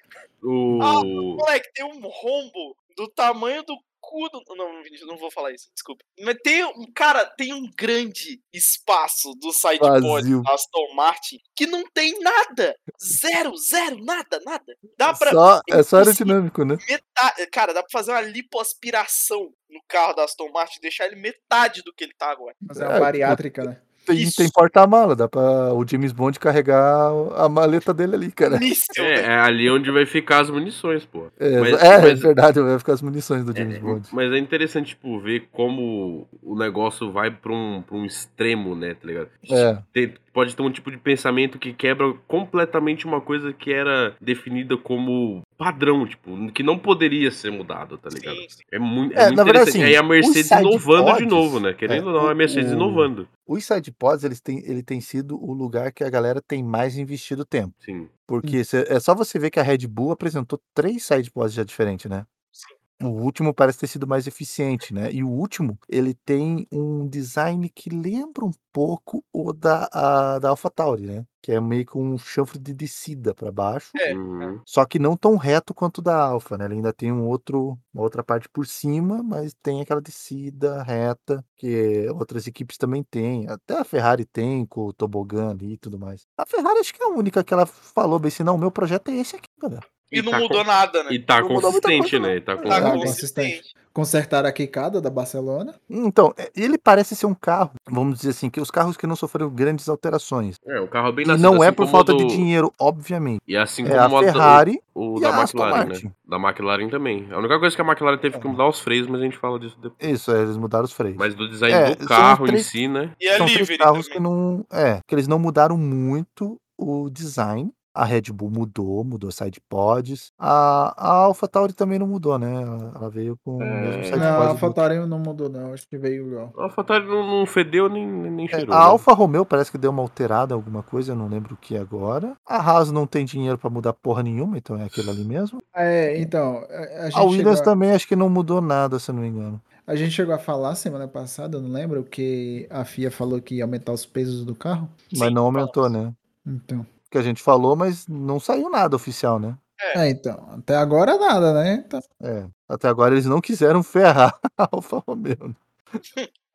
o... moleque, tem um rombo do tamanho do cu do. Não, Vinícius, não vou falar isso, desculpa. Mas tem um. Cara, tem um grande espaço do sidepod Vazio. da Aston Martin que não tem nada. Zero, zero, nada, nada. Dá pra. Só, é só impossível. aerodinâmico, né? metade. Cara, dá pra fazer uma lipoaspiração no carro da Aston Martin e deixar ele metade do que ele tá agora. Mas é É, uma bariátrica, né? Tem, Isso. tem porta-mala, dá pra o James Bond carregar a maleta dele ali, cara. Míssel, É, velho. é ali onde vai ficar as munições, pô. É, Mas- é, mas- é verdade, vai ficar as munições do James É, Bond. Mas é interessante, tipo, ver como o negócio vai pra um, pra um extremo, né, tá ligado? É. Tem- pode ter um tipo de pensamento que quebra completamente uma coisa que era definida como padrão, tipo, que não poderia ser mudado, tá ligado? Sim, sim. É muito, é É, muito na verdade, interessante. assim, Aí a Mercedes os side inovando de pods, novo, né? Querendo é, ou não, a o- Mercedes o- inovando. Os sidepods, eles têm, ele tem sido o lugar que a galera tem mais investido tempo. Sim. Porque cê- é só você ver que a Red Bull apresentou três sidepods já diferentes, né? Sim. O último parece ter sido mais eficiente, né? E o último, ele tem um design que lembra um pouco o da, a, da AlphaTauri, né? Que é meio que um chanfre de descida para baixo. É. Uhum. Só que não tão reto quanto o da Alfa, né? Ele ainda tem um outro, uma outra parte por cima, mas tem aquela descida reta que outras equipes também têm. Até a Ferrari tem com o tobogã ali e tudo mais. A Ferrari acho que é a única que ela falou bem assim, não, o meu projeto é esse aqui, galera. E, E não tá mudou nada, né? E tá Não mudou muita consistente, coisa, não. né? E tá Tá Tá Ah, consistente. consistente. Consertaram a quicada da Barcelona. Então, é- ele parece ser um carro, vamos dizer assim, que os carros que não sofreram grandes alterações. É, o carro bem E nascido. não é assim por como o falta de do- dinheiro, obviamente. E assim É como a o- Ferrari o, o e da a Aston McLaren, Martin. né? Da McLaren também. A única coisa que a McLaren teve que mudar os freios, mas a gente fala disso depois. Isso, é, eles mudaram os freios. Mas do design É, são do carro os em três- si, né? E é são livre três carros que também. não. É, que eles não mudaram muito o design. A Red Bull mudou, mudou side pods. A, a Alpha Tauri também não mudou, né? Ela ela veio com o mesmo É. side Não, a pod. do- AlphaTauri não mudou, não. Acho que veio igual. A AlphaTauri não, não fedeu nem, nem nem É, cheirou. a né? Alfa Romeo parece que deu uma alterada, alguma coisa, eu não lembro o que é agora. A Haas não tem dinheiro pra mudar porra nenhuma, então é aquilo ali mesmo. É, então, a, a A, gente chegou Williams tá- a- também acho que não mudou nada, se eu não me engano. A gente chegou a falar semana passada, eu não lembro, que a FIA falou que ia aumentar os pesos do carro. mas Sim, não aumentou, né? Então. Que a gente falou, mas não saiu nada oficial, né? É, então. Até agora nada, né? Tá- É, até agora eles não quiseram ferrar a Alfa Romeo. né?